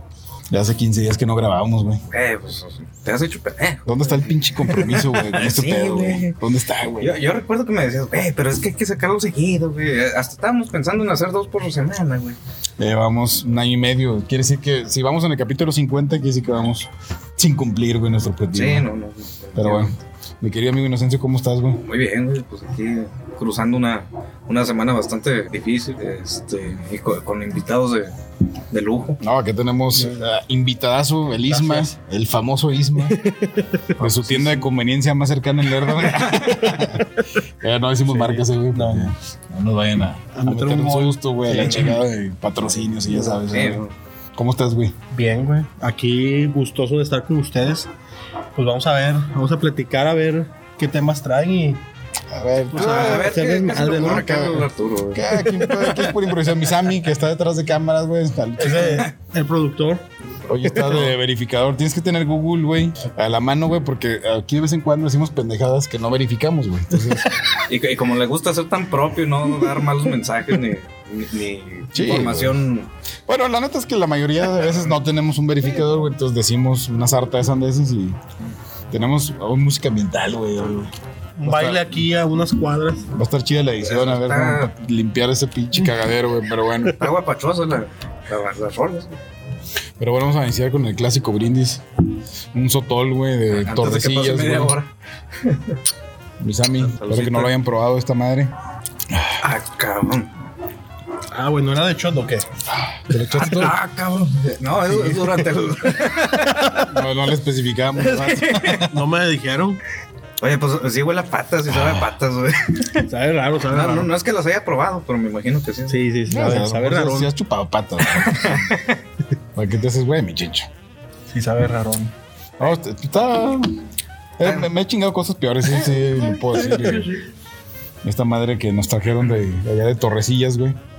Ya hace 15 días que no grabábamos, güey. Eh, pues, te has hecho pendejo. ¿Dónde está el pinche compromiso, güey? con este Sí, pedo, güey? güey. ¿Dónde está, güey? Yo, yo recuerdo que me decías, güey, pero es que hay que sacarlo seguido, güey. Hasta estábamos pensando en hacer dos por semana, güey. Ya Llevamos Eh, un año y medio. Quiere decir que si vamos en el capítulo 50, quiere decir que vamos sin cumplir, güey, nuestro objetivo. Sí, no, no. güey. Pero bueno, mi querido amigo Inocencio, ¿cómo estás, güey? Muy bien, güey, pues aquí cruzando una, una semana bastante difícil, este, y co- con, invitados de, de lujo. No, aquí tenemos ah, invitadazo, el Isma, Gracias. el famoso Isma, de su tienda de conveniencia más cercana en Lerdo. güey. Ya no decimos Sí. marcas, eh, güey. No, No. no nos vayan a, a meter meter un un gol. susto, güey, a la Sí. chingada de patrocinios y ya sabes. Sí, güey. ¿Cómo estás, güey? Bien, güey. Aquí gustoso de estar con ustedes. Pues vamos a ver, vamos a platicar a ver qué temas traen y A ver, pues, a- a ver, ¿qué, hacerle qué se madre, le ¿no? ocurre a Carlos Arturo, güey? aquí, aquí es por improvisar. Mi Sammy, que está detrás de cámaras, güey. está- ese, el productor. Oye, está de verificador. Tienes que tener Google, güey, a la mano, güey, porque aquí de vez en cuando decimos pendejadas que no verificamos, güey. Entonces, Y, que- y como le gusta ser tan propio y no dar malos mensajes ni, ni, ni Sí, información. Bueno, la neta es que la mayoría de veces no tenemos un verificador, güey. Entonces decimos unas hartas de sandeces y tenemos aún música ambiental, güey. Va Un baile aquí a unas cuadras. a estar chida la edición, a ver, Está- cómo pa- limpiar ese pinche cagadero, güey. Pero bueno, Está guapachosa la, la- las rolas. güey. pero bueno, vamos a iniciar con el clásico brindis. Un sotol, güey, de Antes de que pase torrecillas, media güey. hora. Misami, espero que no lo hayan probado esta madre. Ah, cabrón. Ah, güey, ¿no era de shot o qué? ¿Te lo echaste todo? Ah, cabrón. No, es, es durante el. No, no le especificamos. ¿verdad? No me dijeron. Oye, pues sí huele a patas y sabe a patas, güey. Sabe raro, sabe No, raro. no, no es que las haya probado, pero me imagino que sí. Sí, sí, sí, No, o sabe, sea, sabe o sea, raro. Si has chupado patas. güey. ¿Para qué te haces, güey, mi chincho? Sí, sabe raro. No, está- está- eh, me, me he chingado cosas peores, sí, sí, lo puedo decir. güey. Esta madre que nos trajeron de, de allá de Torrecillas, güey.